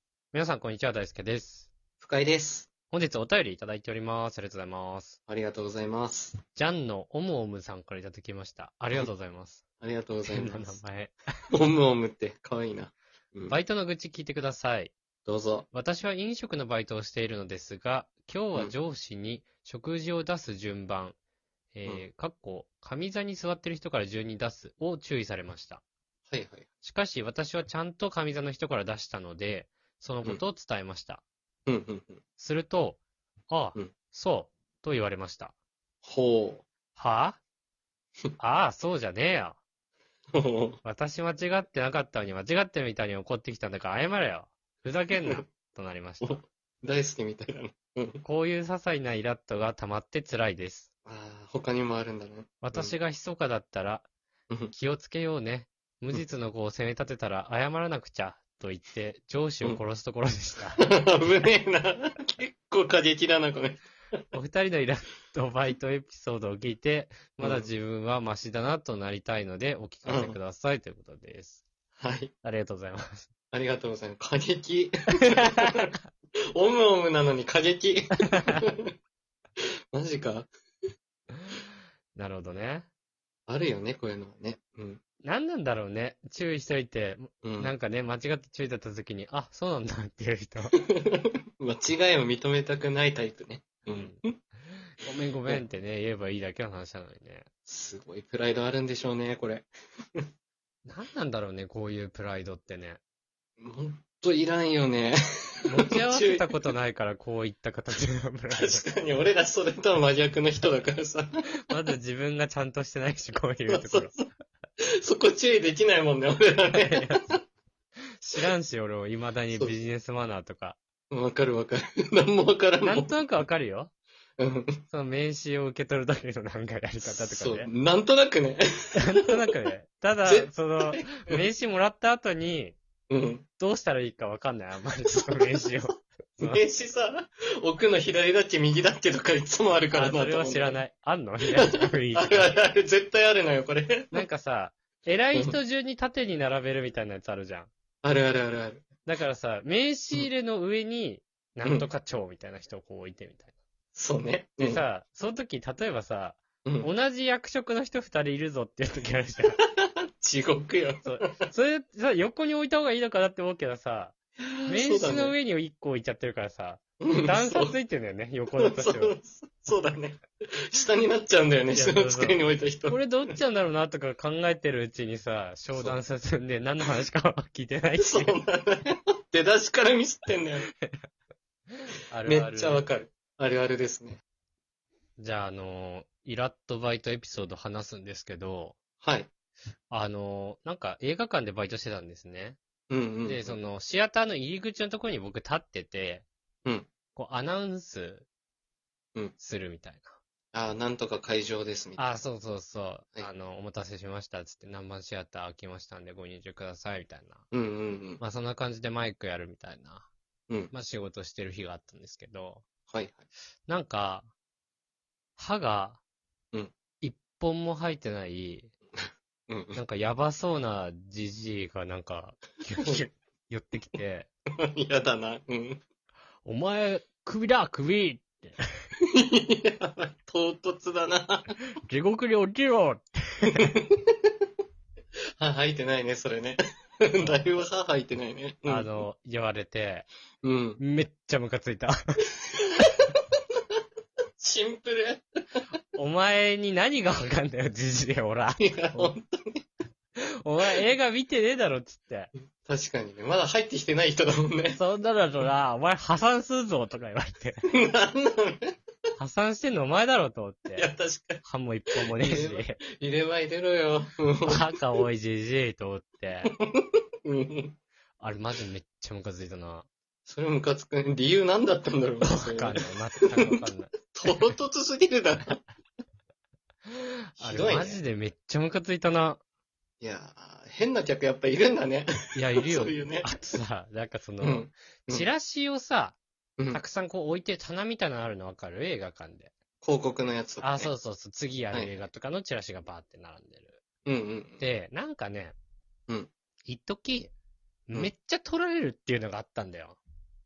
皆さん、こんにちは。大輔です。深井です。本日お便りいただいております。ありがとうございます。ありがとうございます。ジャンのオムオムさんからいただきました。ありがとうございます。ありがとうござい変なま 名す。前。オムオムって可愛いな。うんバイトの愚痴聞いてください。どうぞ。私は飲食のバイトをしているのですが、今日うはん上司に食事を出す順番、えー、かっこ、上座に座ってる人から順に出すを注意されました。はいはい。しかし、私はちゃんと上座の人から出したので、そのことを伝えました。うんうんうん。すると、ああ、うんそう、と言われました。ほ はあああ、そうじゃねえよ。う。ほう私間違ってなかったのに間違ってるみたいに怒ってきたんだから謝れよ。ふざけんな。となりました。 大好きみたいだな。うんこういう些細なイラッとが溜まって辛いです。ああ、他にもあるんだね。 私が密かだったらうん 気をつけようね。無実の子を責め立てたら謝らなくちゃ。と言って上司を殺すところでした。危ねえな。結構過激だな、これ。お二人のイラッとバイトエピソードを聞いて、まだ自分はマシだなとなりたいのでお聞かせくださいということです。はい。ありがとうございます。ありがとうございます。過激。オムオムなのに過 激。マジか。なるほどね。あるよね、こういうのはね。うん。何なんだろうね。注意しといて、うん。なんかね、間違って注意だった時に、あ、そうなんだっていう人。間違いを認めたくないタイプね。うん。ごめんごめんってね、言えばいいだけの話なのにね。すごいプライドあるんでしょうね、これ。何なんだろうね、こういうプライドってね。ほんといらん よね。持ち合わせたことないから、こういった形のプライ確かに、俺らそれとは真逆の人だからさ。ド。まず自分がちゃんとしてないし、こういうところ。 そこ注意できないもんね、俺らね。 知らんし、俺も未だにビジネスマナーとか。わかるわ かる。何もわからんもなんん。となくわかるよ。うんその名刺を受け取るだけのなんかやり方とそうか、ね。なんとなくね。なんとなくね。ただ絶、その、名刺もらった後に、うん。どうしたらいいかわかんない、あんまりその練習を。名刺さ、奥の左だっけ右だっけとかいつもあるからあそれは知らい。ない。あ んの左の雰囲あ気るあるある、絶対あるのよ、これ。なんかさ、偉い人順に縦に並べるみたいなやつあるじゃん。あるあるあるある。だからさ、名刺入れの上に、なんとか長みたいな人をこう置いてみたいそうね。な。でさ、その時、例えばさ、うん、うん、同じ役職の人二人いるぞっていう時あるじゃん。地獄よ。 それさ、横に置いた方がいいのかなって思うけどさ、名刺の上上、に一個置いちゃってるからさ、うん段差 そうついてんだよね、横だとしてそも。うそうだね。下になっちゃうんだよね、いや下の机に置いた 人。これどっちなんだろうなとか考えてるうちにさ、商談進んで何の話かは聞いてないし そうなんだよ。出だしからミスってんだよ。あめるあっるちゃわかる。あるあるですね。じゃあ、あの、イラッとバイトエピソード話すんですけど、はい。あの、なんか映画館でバイトしてたんですね。うんうんうん。で、その、シアターの入り口のところに僕立ってて、うんこう、アナウンスうん、するみたいああ、なんとか会場です、みたいな。な。あ、そうそうそう。いあの、お待たせしました、つって、何番シアター開きましたんでご入場ください、みたいな。うんうんまあ、そんな感じでマイクやるみたいな。うん。うん。まあ、仕事してる日があったんですけど、はいはい。なんか、歯がうん、一本も生えてない、うんうなんかやばそうなじじいがなん か、キュッキュッ寄ってきて、ん。 嫌だな。うん。お前、首だ、首やばい唐突だな。地獄に落ちろ歯吐いてないね、それね。だいぶ歯吐いてないね。うんあ、の、言われて、うん。めっちゃムカついた。シンプル。お前に何がわかんないよ、じじい、ほら。いや、ほんお前映画見てねえだろ、つって。確かにね。まだ入ってきてない人だもんね。 そんなのだとな、お前破産するぞ、とか言われて。なんなのい破産してんのお前だろ、と思っや、て。確かに。歯も一本もねえし。入れ歯入れろよ。 バカ多いじじいと思って。うんあれマジめっちゃムカついたな。それムカつくね。理由なんだったんだろうな。わそれかんない。全くわかんない。唐突すぎるだろ。あ ひどれいマね。ジでめっちゃムカついたな。いやー、変な客やっぱいるんだね。いや、いるよそう。いうねあとさ、なんかそうのん、。うんチラシをさ、うんたくさんこう置いてる棚みたいなのあるのわかる映画館で。広告のやつとか、ね。。あ、そううそうそう。次やる映画とかのチラシがバーって並んでる。うんうん。で、なんかねうん、一時うんめっちゃ取られるっていうのがあったんだよ。